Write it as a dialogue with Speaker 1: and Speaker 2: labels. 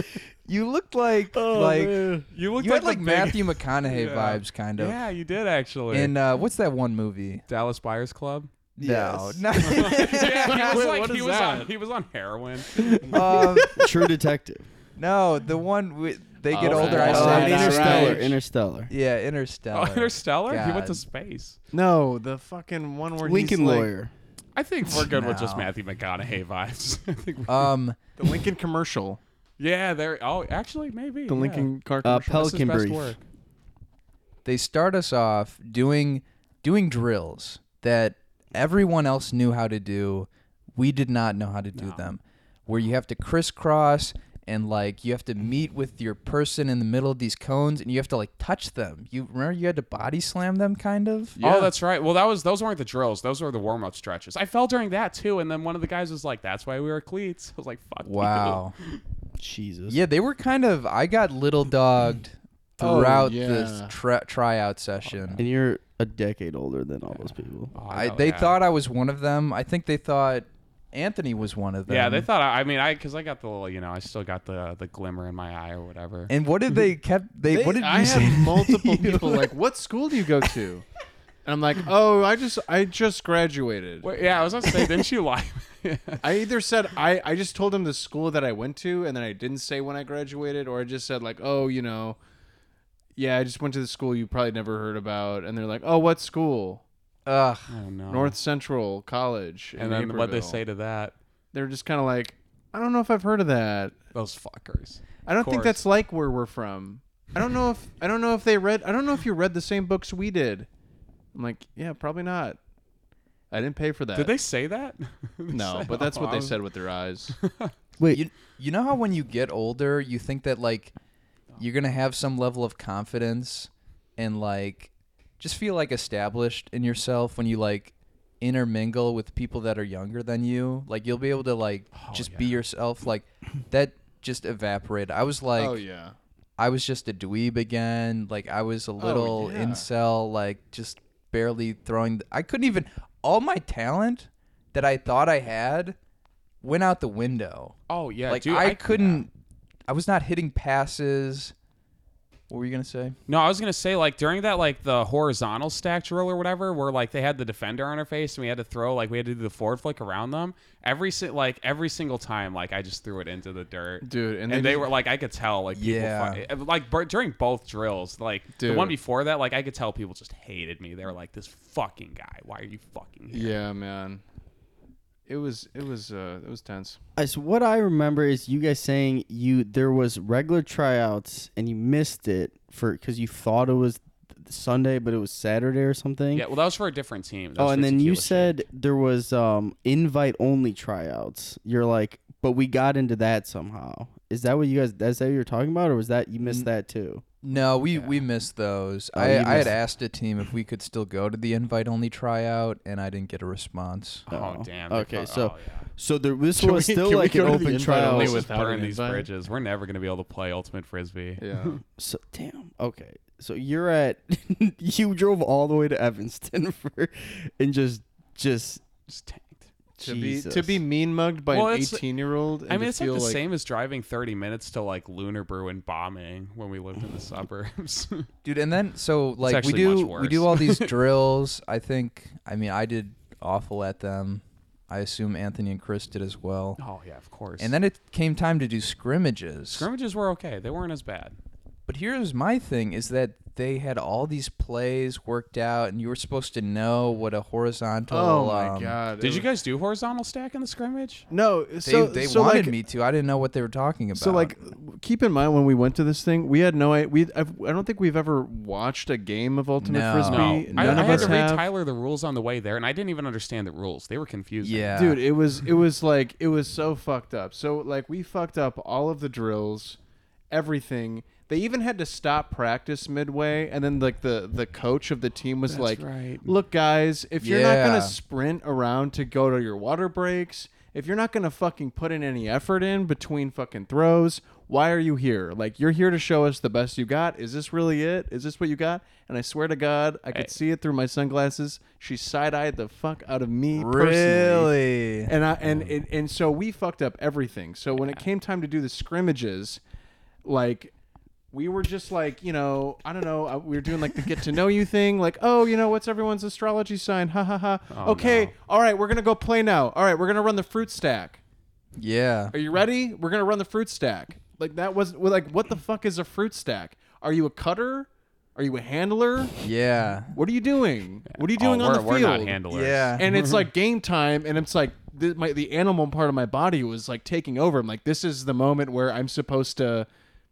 Speaker 1: you looked like like
Speaker 2: You Oh, looked
Speaker 1: you
Speaker 2: like
Speaker 1: had like
Speaker 2: the big-
Speaker 1: Matthew McConaughey
Speaker 2: Yeah.
Speaker 1: vibes kind of.
Speaker 2: Yeah, you did actually.
Speaker 1: And uh, what's that one movie?
Speaker 2: Dallas Buyers Club.
Speaker 1: No,
Speaker 3: Yes.
Speaker 1: no,
Speaker 2: yeah, he was
Speaker 4: Wait,
Speaker 2: like
Speaker 4: what
Speaker 2: he
Speaker 4: is
Speaker 2: was
Speaker 4: that?
Speaker 2: on he was on heroin. Oh,
Speaker 1: um,
Speaker 3: True detective. Uh,
Speaker 1: no, the one with, they get
Speaker 4: All
Speaker 1: older.
Speaker 4: right,
Speaker 1: I
Speaker 4: all
Speaker 1: say
Speaker 4: right,
Speaker 1: it's
Speaker 3: Interstellar.
Speaker 1: strange.
Speaker 3: Interstellar.
Speaker 1: Yeah, Interstellar.
Speaker 2: Oh, Interstellar. He went to
Speaker 1: God.
Speaker 2: space.
Speaker 4: No, the fucking one where
Speaker 3: Lincoln
Speaker 4: he's like-
Speaker 3: lawyer.
Speaker 2: I think we're good with just
Speaker 1: No.
Speaker 2: Matthew McConaughey vibes. I think. we-
Speaker 1: Um,
Speaker 4: the Lincoln commercial,
Speaker 2: yeah, there. Oh, actually, maybe
Speaker 4: the
Speaker 2: yeah.
Speaker 4: Lincoln car commercial.
Speaker 3: Uh,
Speaker 2: This is
Speaker 3: Pelican
Speaker 2: best
Speaker 3: brief.
Speaker 2: work.
Speaker 1: they start us off doing doing drills that everyone else knew how to do. We did not know how to do them. Where you have to crisscross and like you have to meet with your person in the middle of these cones and you have to like touch them. You remember you had to body slam them kind of?
Speaker 2: Oh, that's right. Well, that was those weren't the drills; those were the warm up stretches. I fell during that too, and then one of the guys was like, "That's why we wear cleats." I was like, "Fuck." you."
Speaker 1: Wow.
Speaker 3: Jesus.
Speaker 1: Yeah, they were kind of I got little dogged throughout this
Speaker 4: yeah.
Speaker 1: tra- tryout session.
Speaker 3: And you're a decade older than all those people.
Speaker 2: Oh,
Speaker 1: I,
Speaker 2: know,
Speaker 1: they
Speaker 2: yeah.
Speaker 1: thought I was one of them. I think they thought Anthony was one of them.
Speaker 2: Yeah, they thought. I, I mean, I because I got the little, you know, I still got the the glimmer in my eye or whatever.
Speaker 1: And what did they kept they,
Speaker 4: They-
Speaker 1: what did
Speaker 4: I
Speaker 1: you
Speaker 4: had
Speaker 1: say?
Speaker 4: multiple people like, "What school do you go to?" And I'm like, "Oh, I just I just graduated."
Speaker 2: Wait, yeah, I was gonna say, didn't you lie?
Speaker 4: I either said I I just told them the school that I went to, and then I didn't say when I graduated, or I just said like, "Oh, you know, yeah, I just went to the school you probably never heard about," and they're like, "Oh, what school?"
Speaker 1: Ugh.
Speaker 2: I don't
Speaker 1: Uh-huh.
Speaker 2: know.
Speaker 4: North Central College. in
Speaker 2: and then what they
Speaker 4: Naperville."
Speaker 2: say to that?
Speaker 4: they're just kind of like, I don't know if I've heard of that.
Speaker 2: Those fuckers.
Speaker 4: I don't think
Speaker 2: course.
Speaker 4: that's like where we're from. I don't know if I don't know if they read. I don't know if you read the same books we did. I'm like, yeah, probably not. I didn't pay for that.
Speaker 1: Uh,
Speaker 2: Did they say that?
Speaker 4: No, but that's what they said with their eyes.
Speaker 3: Wait,
Speaker 1: You you know how when you get older, you think that like you're gonna have some level of confidence and like just feel like established in yourself when you like intermingle with people that are younger than you. Like you'll be able to like
Speaker 4: Oh,
Speaker 1: just be yourself. Like that just evaporated. I was like
Speaker 4: oh yeah.
Speaker 1: I was just a dweeb again. Like I was a little
Speaker 4: yeah.
Speaker 1: incel, like just barely throwing. The, I couldn't even. All my talent that I thought I had went out the window.
Speaker 2: Oh yeah,
Speaker 1: like
Speaker 2: dude,
Speaker 1: I,
Speaker 2: I
Speaker 1: couldn't. I was not hitting passes. What were you gonna say?
Speaker 2: No, I was gonna say like during that like the horizontal stack drill or whatever, where like they had the defender on our face and we had to throw like we had to do the forward flick around them. Every si- like every single time, like I just threw it into the dirt,
Speaker 4: Dude,
Speaker 2: And,
Speaker 4: and they
Speaker 2: they
Speaker 4: just-
Speaker 2: were like, I could tell like people,
Speaker 1: Yeah.
Speaker 2: fu- and, like bur- during both drills, like the
Speaker 4: Dude.
Speaker 2: one before that, like I could tell people just hated me. They were like, this fucking guy, why are you fucking here?
Speaker 4: Yeah, man. It was it was uh it was tense.
Speaker 3: I, so what I remember is you guys saying you there was regular tryouts and you missed it for because you thought it was Sunday, but it was Saturday or something.
Speaker 2: Yeah, well, that was for a different team. That
Speaker 3: oh,
Speaker 2: was
Speaker 3: and
Speaker 2: for
Speaker 3: then you
Speaker 2: Tequila
Speaker 3: said there was um, invite only tryouts. You're like, but we got into that somehow. Is that what you guys? Is that what you're talking about, or was that you missed that too?
Speaker 1: No, we we missed those.
Speaker 3: Oh,
Speaker 1: I,
Speaker 3: you
Speaker 1: I had
Speaker 3: missed-
Speaker 1: asked a team if we could still go to the invite only tryout, and I didn't get a response.
Speaker 2: Shake. Oh,
Speaker 3: Oh,
Speaker 2: damn. they
Speaker 3: okay,
Speaker 2: fu-
Speaker 3: so-
Speaker 2: oh, yeah.
Speaker 3: So there, this
Speaker 4: Can
Speaker 3: was
Speaker 4: we-
Speaker 3: still
Speaker 4: can we
Speaker 3: like
Speaker 4: go
Speaker 3: an
Speaker 4: to the
Speaker 3: open
Speaker 4: invite
Speaker 3: trial.
Speaker 4: only
Speaker 2: Only with
Speaker 4: without an
Speaker 2: burn these
Speaker 4: invite.
Speaker 2: bridges, we're never gonna be able to play ultimate frisbee.
Speaker 4: Yeah.
Speaker 3: So damn. Okay. So you're at you drove all the way to Evanston for and just just
Speaker 2: Just tanked.
Speaker 4: to be to
Speaker 3: Jesus.
Speaker 4: be mean mugged by
Speaker 2: Well,
Speaker 4: an
Speaker 2: it's-
Speaker 4: 18 year old.
Speaker 2: I mean, it's like the same as driving 30 minutes to like Lunar Brew and bombing when we lived in the suburbs.
Speaker 1: Dude, and then so like we
Speaker 2: actually much
Speaker 1: do we do
Speaker 2: worse.
Speaker 1: all these drills. I think I mean I did awful at them. I assume Anthony and Chris did as well.
Speaker 2: oh yeah, of course.
Speaker 1: And then it came time to do scrimmages.
Speaker 2: scrimmages were okay; they weren't as bad.
Speaker 1: But here's my thing is that they had all these plays worked out and you were supposed to know what a horizontal
Speaker 4: Oh my
Speaker 1: um,
Speaker 4: god!
Speaker 2: Did you guys do horizontal stack in the scrimmage?
Speaker 4: No.
Speaker 1: They,
Speaker 4: So
Speaker 1: they
Speaker 4: so
Speaker 1: wanted
Speaker 4: like,
Speaker 1: me to. I didn't know what they were talking about.
Speaker 4: So like, keep in mind when we went to this thing, we had no. I we I've, I don't think we've ever watched a game of ultimate
Speaker 1: No.
Speaker 4: frisbee.
Speaker 2: No,
Speaker 4: None
Speaker 2: I,
Speaker 4: of
Speaker 2: I had
Speaker 4: us
Speaker 2: to read
Speaker 4: have.
Speaker 2: Tyler the rules on the way there, and I didn't even understand the rules; they were confusing.
Speaker 1: yeah.
Speaker 4: Dude, it was it was like it was so fucked up. So like we fucked up all of the drills, everything. They even had to stop practice midway, and then like the the coach of the team was like,
Speaker 2: right.
Speaker 4: "Look, guys, if you're not
Speaker 1: Yeah.
Speaker 4: gonna sprint around to go to your water breaks, if you're not gonna fucking put in any effort in between fucking throws, why are you here? Like you're here to show us the best you got. Is this really it? Is this what you got?" And I swear to God, I could see it through my sunglasses. She side eyed the fuck out of me. personally.
Speaker 1: really?
Speaker 4: And I
Speaker 2: Oh.
Speaker 4: and and, and so we fucked up everything. So when it came time to do the scrimmages, like we were just like you know I don't know uh, we were doing like the get to know you thing like oh you know what's everyone's astrology sign ha ha ha okay
Speaker 2: Oh, no.
Speaker 4: all right we're gonna go play now all right we're gonna run the fruit stack
Speaker 1: Yeah.
Speaker 4: are you ready we're gonna run the fruit stack like that was we're like what the fuck is a fruit stack are you a cutter are you a handler
Speaker 1: Yeah.
Speaker 4: what are you doing what are you
Speaker 2: Oh,
Speaker 4: doing on
Speaker 2: we're,
Speaker 4: the field
Speaker 2: we're not handlers.
Speaker 1: Yeah.
Speaker 4: and it's like game time and it's like the, my, the animal part of my body was like taking over i'm like this is the moment where i'm supposed to